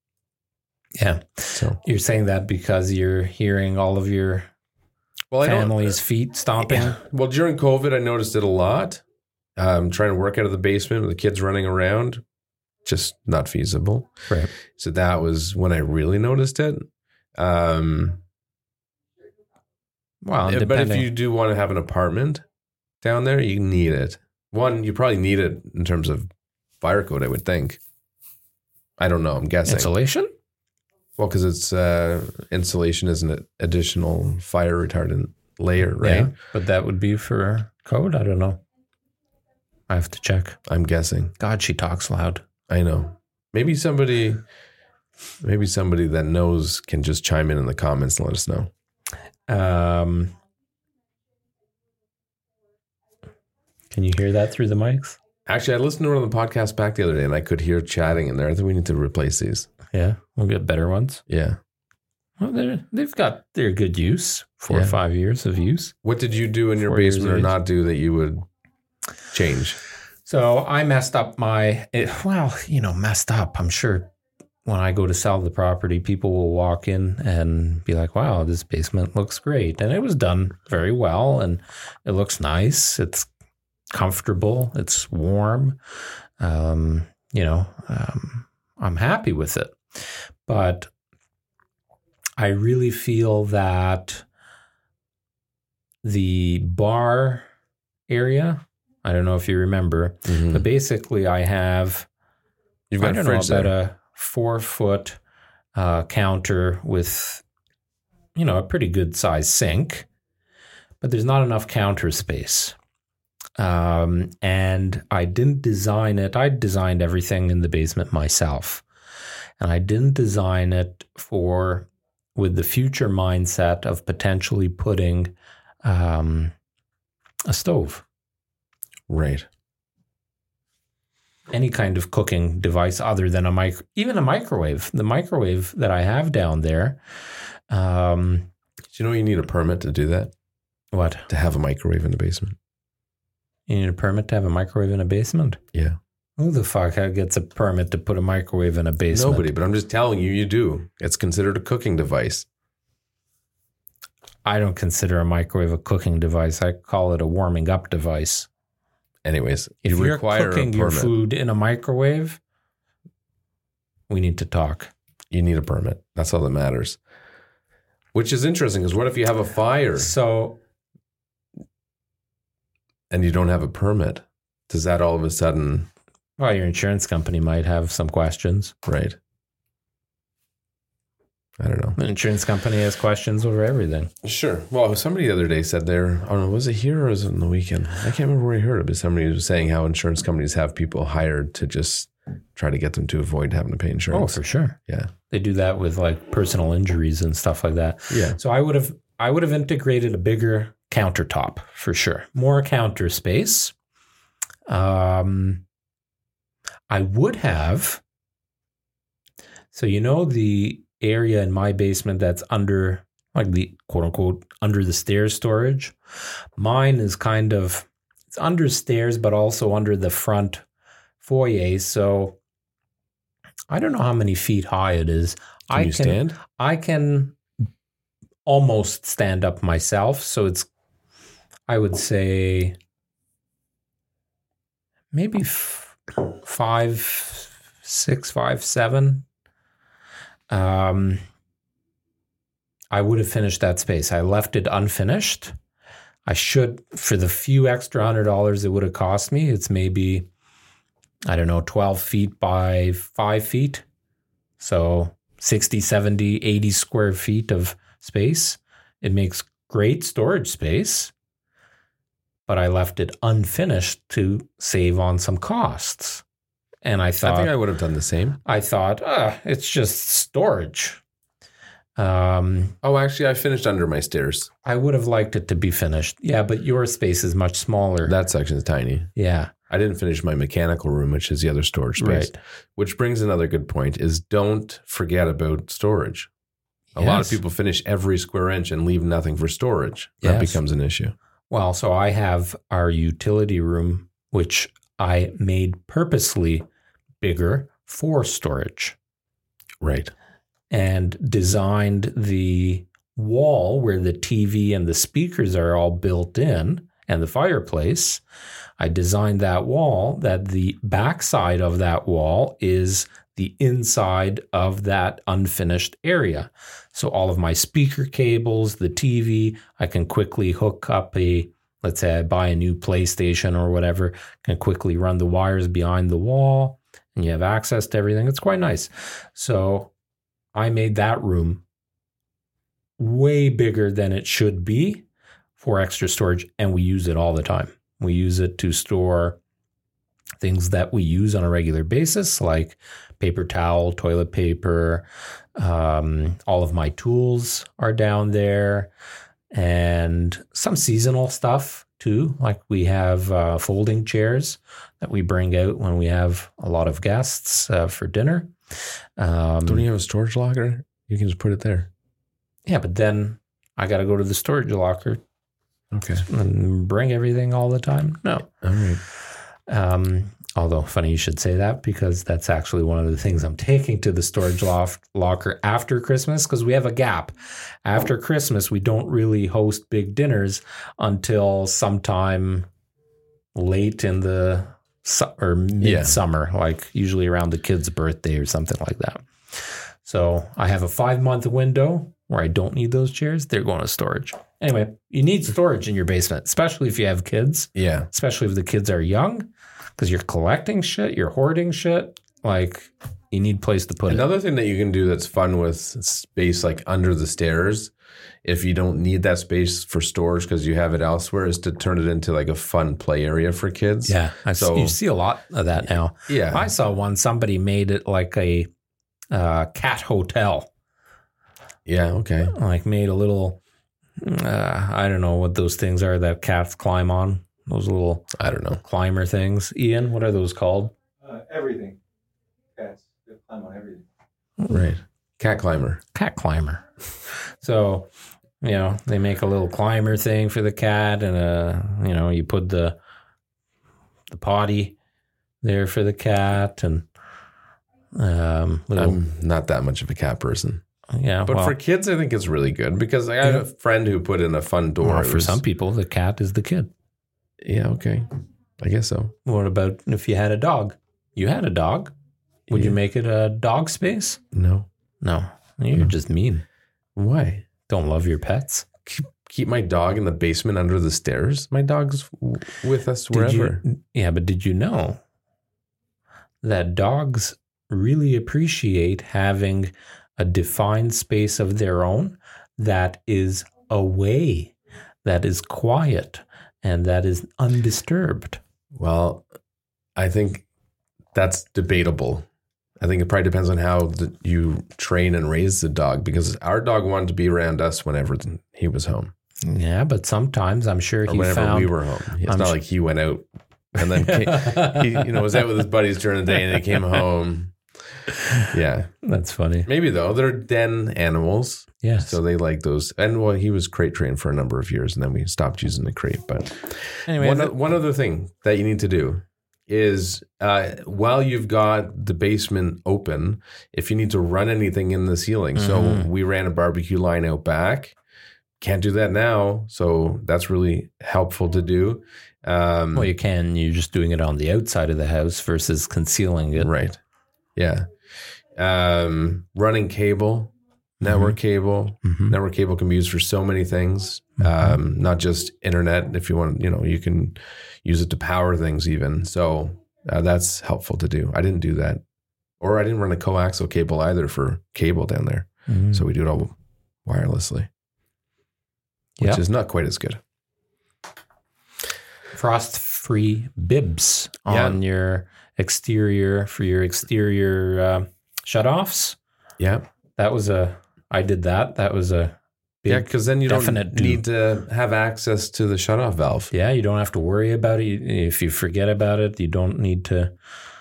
Yeah. So, You're saying that because you're hearing all of your well, family's feet stomping. Well, during COVID, I noticed it a lot. Um, trying to work out of the basement with the kids running around, just not feasible. Right. So that was when I really noticed it. Um, Well, yeah, but depending. if you do want to have an apartment down there, you need it. One, you probably need it in terms of fire code, I would think. I don't know. I'm guessing. insulation? well, because it's uh, insulation is an additional fire retardant layer, right? Yeah. But that would be for code. I don't know. I have to check. I'm guessing. God, she talks loud. I know. Maybe somebody, maybe somebody that knows can just chime in in the comments and let us know. Um, can you hear that through the mics? Actually, I listened to one of the podcasts back the other day, and I could hear chatting in there. I think we need to replace these. Yeah. We'll get better ones. Yeah. Well, they're- they've got their good use, four or Yeah. five years of use. What did you do in your Four years basement of or age. not do that you would change? So I messed up my, it, well, you know, messed up. I'm sure when I go to sell the property, people will walk in and be like, wow, this basement looks great. And it was done very well and it looks nice. It's comfortable. It's warm. Um, you know, um, I'm happy with it. But I really feel that the bar area, I don't know if you remember, Mm-hmm. but basically I have Hmm. You've got I a don't know fridge about there. a four foot uh, counter with you know a pretty good size sink, but there's not enough counter space. Um, and I didn't design it. I designed everything in the basement myself, and I didn't design it for with the future mindset of potentially putting um, a stove, Right. any kind of cooking device other than a mic, even a microwave. The microwave that I have down there, um, Do you know you need a permit to do that? what To have a microwave in the basement? You need a permit to have a microwave in a basement? Yeah. Who the fuck gets a permit to put a microwave in a basement? Nobody, but I'm just telling you, you do. It's considered a cooking device. I don't consider a microwave a cooking device. I call it a warming up device. Anyways, If you you are require a cooking permit. your food in a microwave, we need to talk. You need a permit. That's all that matters. Which is interesting because what if you have a fire So and you don't have a permit? Does that all of a sudden, Well, your insurance company might have some questions. right? I don't know. An insurance company has questions over everything. Sure. Well, somebody the other day said there, I don't know, was it here or was it on the weekend? I can't remember where I heard it, but somebody was saying how insurance companies have people hired to just try to get them to avoid having to pay insurance. sure. Yeah. They do that with like personal injuries and stuff like that. Yeah. So I would have I would have integrated a bigger countertop for sure. More counter space. Um I would have so you know the area in my basement that's under like the quote unquote under the stairs storage. Mine is kind of it's under stairs but also under the front foyer. So I don't know how many feet high it is. Can I you stand? I can almost stand up myself. So it's, I would say, maybe f- five, six, five, seven. Um, I would have finished that space. I left it unfinished. I should, for the few extra hundred dollars it would have cost me, it's maybe, I don't know, 12 feet by five feet. So 60, 70, 80 square feet of space. It makes great storage space, but I left it unfinished to save on some costs. And I thought, I think I would have done the same. I thought, ah, it's just storage. Um, Oh, actually, I finished under my stairs. I would have liked it to be finished. Yeah, but your space is much smaller. That section is tiny. yeah, I didn't finish my mechanical room, which is the other storage space. right. Which brings another good point: is don't forget about storage. A lot of Yes. people finish every square inch and leave nothing for storage. That Yes. becomes an issue. Well, so I have our utility room, which I made purposely bigger for storage Right. and designed the wall where the TV and the speakers are all built in and the fireplace. I designed that wall that the backside of that wall is the inside of that unfinished area. So all of my speaker cables, the TV, I can quickly hook up a let's say I buy a new PlayStation or whatever, can quickly run the wires behind the wall and you have access to everything. It's quite nice. So I made that room way bigger than it should be for extra storage and we use it all the time. We use it to store things that we use on a regular basis like paper towel, toilet paper, um, all of my tools are down there and some seasonal stuff too. Like we have uh, folding chairs that we bring out when we have a lot of guests uh, for dinner. Um, Don't you have a storage locker? You can just put it there. yeah, but then I got to go to the storage locker Okay. and bring everything all the time. No. All right. Um, although funny you should say that because that's actually one of the things I'm taking to the storage loft locker after Christmas because we have a gap. After Christmas, we don't really host big dinners until sometime late in the su- or midsummer, like usually around the kid's birthday or something like that. So I have a five month window where I don't need those chairs. They're going to storage. Anyway, you need storage in your basement, especially if you have kids Yeah. especially if the kids are young, because you're collecting shit, you're hoarding shit. Like You need place to put Another thing that you can do that's fun with space like under the stairs, if you don't need that space for storage because you have it elsewhere, is to turn it into like a fun play area for it. kids. Yeah, I So- so, you see a lot of that now. Yeah. I saw one. Somebody made it like a uh, cat hotel. yeah. Okay. Like made a little. Uh, I don't know what those things are that cats climb on. Those little I don't know. climber things. Ian, what are those called? Uh, everything. Cats. They climb on everything. Right. Cat climber. cat climber. So, you know, they make a little climber thing for the cat, and uh, you know, you put the the potty there for the cat, and um, little, I'm not that much of a cat person, yeah, but well, for kids, I think it's really good because I had a friend who put in a fun door. well, It for was- some people, the cat is the kid. Yeah. Okay. I guess so. What about if you had a dog? You had a dog. Would you Yeah. make it a dog space? No. No, you're just mean. Why? Don't love your pets. Keep my dog in the basement under the stairs. My dog's w- with us Did you- wherever. yeah, but did you know that dogs really appreciate having a defined space of their own that is away, that is quiet, and that is undisturbed? Well, I think that's debatable. I think it probably depends on how the, you train and raise the dog because our dog wanted to be around us whenever th- he was home Yeah, but sometimes I'm sure Mm. or he whenever found. we were home. It's I'm not su- like he went out and then came, he you know was out with his buddies during the day and they came home. Yeah, That's funny. maybe though they're den animals, Yes. so they like those. And well, he was crate trained for a number of years, and then we stopped using the crate. But anyway, one, I o- one other thing that you need to do is uh, while you've got the basement open, if you need to run anything in the ceiling. So Mhm. we ran a barbecue line out back. Can't do that now. So that's really helpful to do. Um, well, you can. You're just doing it on the outside of the house versus concealing it. Right. Yeah. Um, running cable, network cable. Mhm. Network cable can be used for so many things, Mhm. um, not just internet. If you want, you know, you can use it to power things even. So uh, that's helpful to do. I didn't do that, or I didn't run a coaxial cable either for cable down there. Mhm. So we do it all wirelessly, which Yeah. is not quite as good. frost free bibs on your exterior for your exterior uh, shutoffs. Yeah, That was a, I did that. That was a yeah, big, because then you don't definite do. need to have access to the shutoff valve. yeah. you don't have to worry about it. If you forget about it, you don't need to